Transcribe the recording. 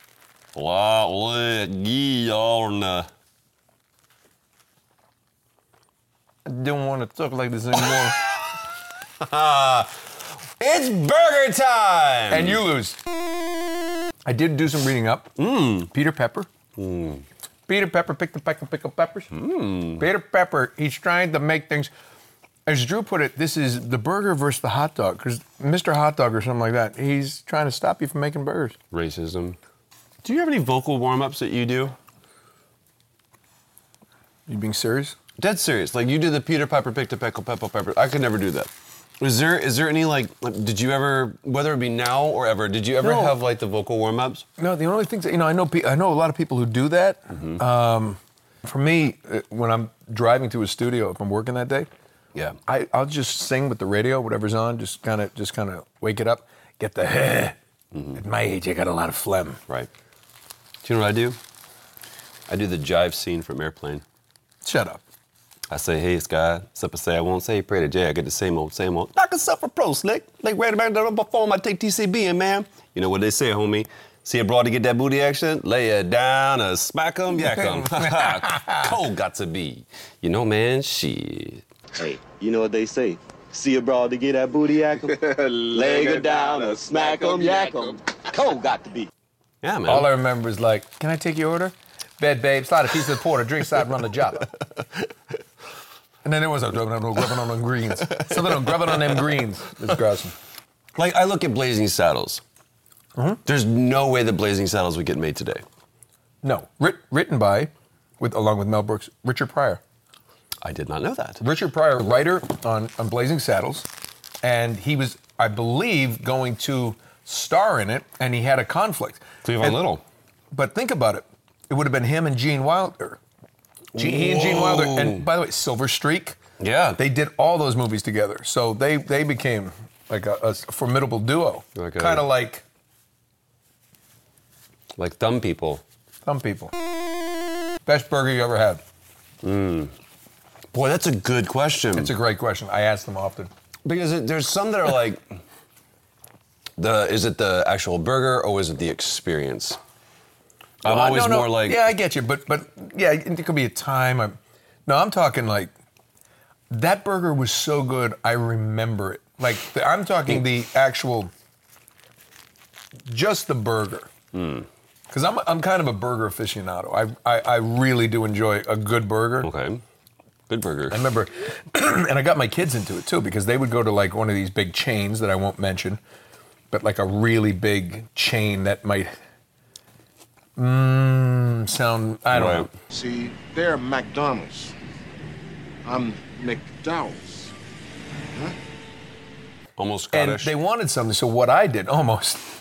La, la, gee, orna. I don't want to talk like this anymore. It's burger time! and you lose. Mm. I did do some reading up. Peter Pepper. Mm. Peter Pepper picked a peck of pickled peppers. Peter Pepper, he's trying to make things. As Drew put it, this is the burger versus the hot dog. Because Mr. Hot Dog or something like that, he's trying to stop you from making burgers. Racism. Do you have any vocal warm ups that you do? You being serious? Dead serious. Like you did the Peter Piper picked a peckle pepper pepper. I could never do that. Is there is there any like did you ever whether it be now or ever did you ever No. have like the vocal warm ups? No, the only thing that, you know, I know, pe- I know a lot of people who do that. Um, for me, uh, when I'm driving to a studio, if I'm working that day, Yeah. I, I'll just sing with the radio, whatever's on, just kind of just kind of wake it up, get the heh. At my age, I got a lot of phlegm. Right. Do you know what I do? I do the jive scene from Airplane. Shut up. I say, hey Scott, except I say I won't say pray to Jay. I get the same old, same old. Knock yourself a pro, slick. Like right about that perform, I take TCB and man. You know what they say, homie. See a broad to get that booty action? Lay it down or smack 'em, yak 'em. Cold got to be. You know, man, shit. Hey, you know what they say. See a broad to get that booty yak 'em. Leg her down or smack 'em, yak 'em. Cold got to be. Yeah, man. All I remember is like, can I take your order? Bed, babe, slide a piece of the porter, drink side, run the job. And then there was a grubbing on, grubbing on them greens. Something on grubbing on them greens. It's grousing. Like I look at Blazing Saddles. There's no way that Blazing Saddles would get made today. No, writ- written by, with along with Mel Brooks, Richard Pryor. I did not know that. Richard Pryor, writer on, on Blazing Saddles, and he was, I believe, going to star in it, and he had a conflict. Cleavon And- Little. But think about it. It would have been him and Gene Wilder, Gene, he and Gene Wilder, and by the way, Silver Streak. Yeah. they did all those movies together, so they they became like a, a formidable duo. Like a- kind of like Like thumb people. some people. Best burger you ever had? Boy, that's a good question. It's a great question. I ask them often. because it, there's some that are like, the is it the actual burger or is it the experience? I'm Well, I- always no, no. more like, Yeah, I get you, but but yeah, it could be a time. I'm, no, I'm talking like that burger was so good, I remember it. Like the, I'm talking the actual, just the burger. Hmm. Because I'm I'm kind of a burger aficionado. I, I I really do enjoy a good burger. okay, good burger. I remember, and I got my kids into it too because they would go to like one of these big chains that I won't mention, but like a really big chain that might mm, sound I don't know. Right. See, they're McDonald's. I'm McDowell's. Almost And Scottish. they wanted something, so what I did almost.